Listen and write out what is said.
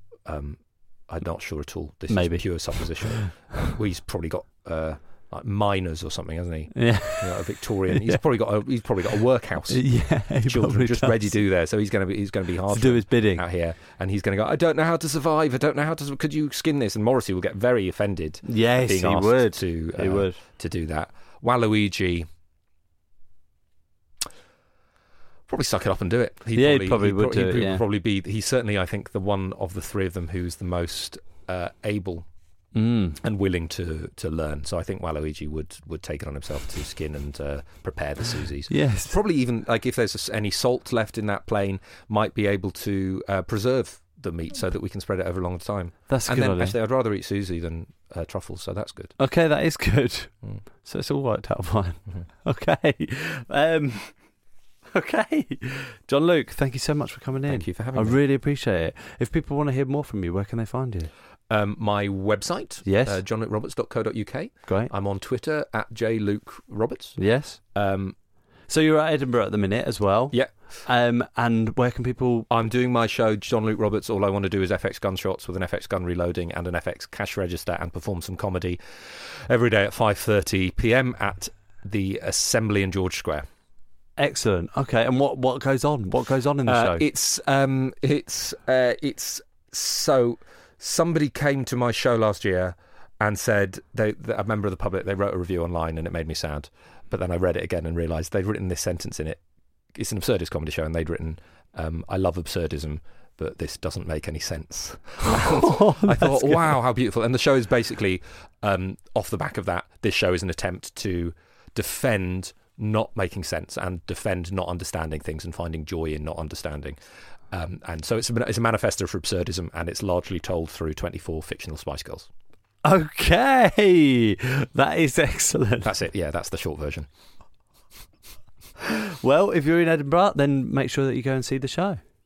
Um, I'm not sure at all. This Maybe. is pure supposition. well, he's probably got uh, like miners or something, hasn't he? Yeah. You know, a Victorian. He's probably got a, he's probably got a workhouse yeah. he children probably just does. ready to do there. So he's going to be he's going to be hard to do his bidding. out here, and he's going to go. I don't know how to survive. I don't know how to. Could you skin this? And Morrissey will get very offended. at Yes, being he asked would. to He uh, would. to do that. Waluigi. Probably suck it up and do it. He Yeah, he probably would prob- do it, would yeah. probably be. He's certainly, I think, the one of the three of them who's the most uh, able Mm. and willing to to learn. So I think Waluigi would would take it on himself to skin and uh, prepare the Susies. Yes. Probably even like if there's s- any salt left in that plane, might be able to uh, preserve the meat so that we can spread it over a long time. That's a and good then idea. actually, I'd rather eat Susie than uh, truffles, so that's good. Okay, that is good. Mm. So it's all worked out fine. Mm-hmm. Okay. Um, okay. John Luke, thank you so much for coming in. Thank you for having I me. really appreciate it. If people want to hear more from you, where can they find you? Um, my website, Yes. uh, johnlukeroberts.co.uk. Great. I'm on Twitter at jlukeroberts. Yes. Um, So you're at Edinburgh at the minute as well. yeah, Um, and where can people? I'm doing my show, John Luke Roberts. All I want to do is FX gunshots with an FX gun reloading and an FX cash register, and perform some comedy every day at 5:30 p.m. at the Assembly in George Square. Excellent. Okay. And what what goes on? What goes on in the Uh, show? It's um, it's uh, it's so somebody came to my show last year and said they, they a member of the public they wrote a review online and it made me sad. But then I read it again and realised they'd written this sentence in it. It's an absurdist comedy show and they'd written, um, "I love absurdism." But this doesn't make any sense. I thought, wow, how beautiful. And the show is basically um, off the back of that. This show is an attempt to defend not making sense and defend not understanding things and finding joy in not understanding. Um, and so it's a, it's a manifesto for absurdism and it's largely told through 24 fictional Spice Girls. okay. That is excellent. That's it. Yeah, that's the short version. Well, if you're in Edinburgh, then make sure that you go and see the show.